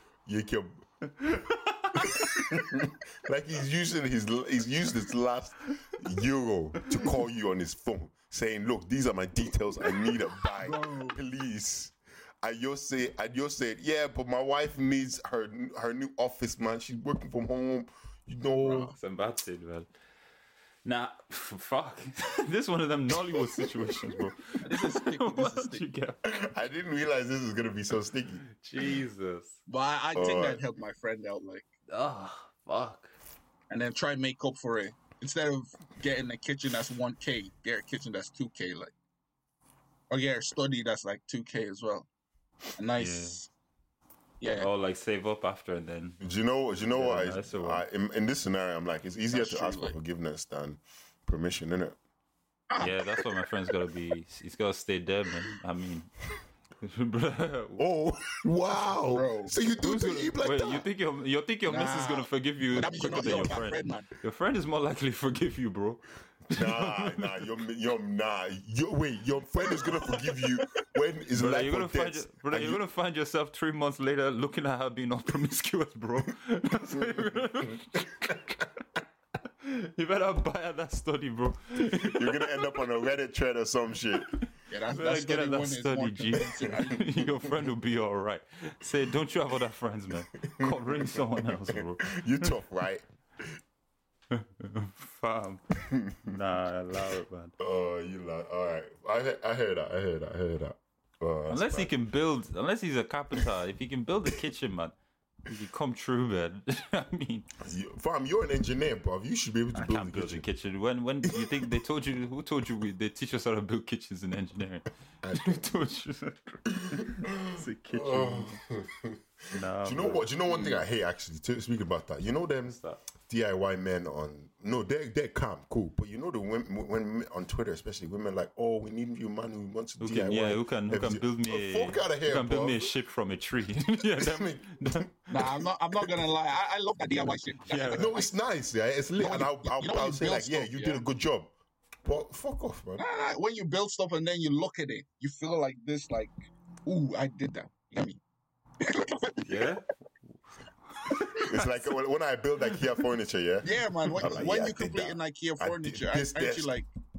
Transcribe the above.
You can. like he's using his he's used his last euro to call you on his phone, saying, "Look, these are my details. I need a bike, Bro. please." And you say, and you said, "Yeah, but my wife needs her her new office, man. She's working from home, you Oh. know." Some bad shit, man. Nah, fuck. this one of them Nollywood situations, bro. This is sticky. This is what you sticky. get? I didn't realize this was gonna be so sticky. Jesus. But I, I think Alright. I'd help my friend out, like, Oh, fuck. and then try and make up for it. Instead of getting a kitchen that's one k, get a kitchen that's two k, like, or get a study that's like two k as well. A nice, yeah. Oh, like save up after and then. Do you know? Do you know Yeah, what? that's I, the one. I- in, in this scenario, I'm like, it's easier That's to true, ask for like- forgiveness than permission, isn't it? Yeah, that's what my friend's gotta be. He's gotta stay there, man. I mean, Bruh, Oh, wow! Bro. So you do who's to gonna- Eve like wait, that? you think your you think your missus is Nah. gonna forgive you That means you're quicker not than your my friend? friend, man. Your friend is more likely to forgive you, bro. nah, nah, you're, you're nah. you wait, your friend is gonna forgive you when is Brother, life you're gonna or find death. brother, and you're gonna find yourself three months later looking at her being all promiscuous, bro. That's what you're gonna- you better buy her that study, bro. you, are gonna end up on a Reddit thread or some shit. Yeah, that's, Better that's get at study that one is more study, G. convincing. Your friend will be all right. Say, don't you have other friends, man? Call ring someone else, bro. You tough, right? Fam. Nah, allow it, man. Oh, you like all right. I he- I heard that. I heard that. I heard that. Oh, that's Unless he bad. can build, unless he's a carpenter, if he can build a kitchen, man, You come true, man. I mean, You, fam, you're an engineer, bruv. You should be able to I build can't a build a kitchen. kitchen. When when do you think they told you? Who told you we, they teach us how to build kitchens in engineering? who told you? it's a kitchen. Oh. Nah, Do you know man. what? Do you know one thing I hate actually? To, speaking about that, you know them that? DIY men on no, they're they're calm, cool, but you know the women when on Twitter, especially women like, oh, we need you man who wants to Who DIY. can, yeah, who can who can everything." build Oh, me? Fuck out of here, who can build bruv. me a ship from a tree? yeah, them, them, Nah, I'm not. I'm not gonna lie. I, I love that DIY shit. yeah. No, it's nice, yeah, it's lit, No, and you- I'll I'll, you know when I'll you say build like, yeah, stuff, you yeah. did a good job, but fuck off, man. Nah, when you build stuff and then you look at it, you feel like this, like, ooh, I did that. You know what I mean? yeah. It's like when, when I build IKEA furniture, yeah, yeah, man. When, I'm like, when yeah, I you did complete that. an IKEA I did furniture, this, aren't this. you like,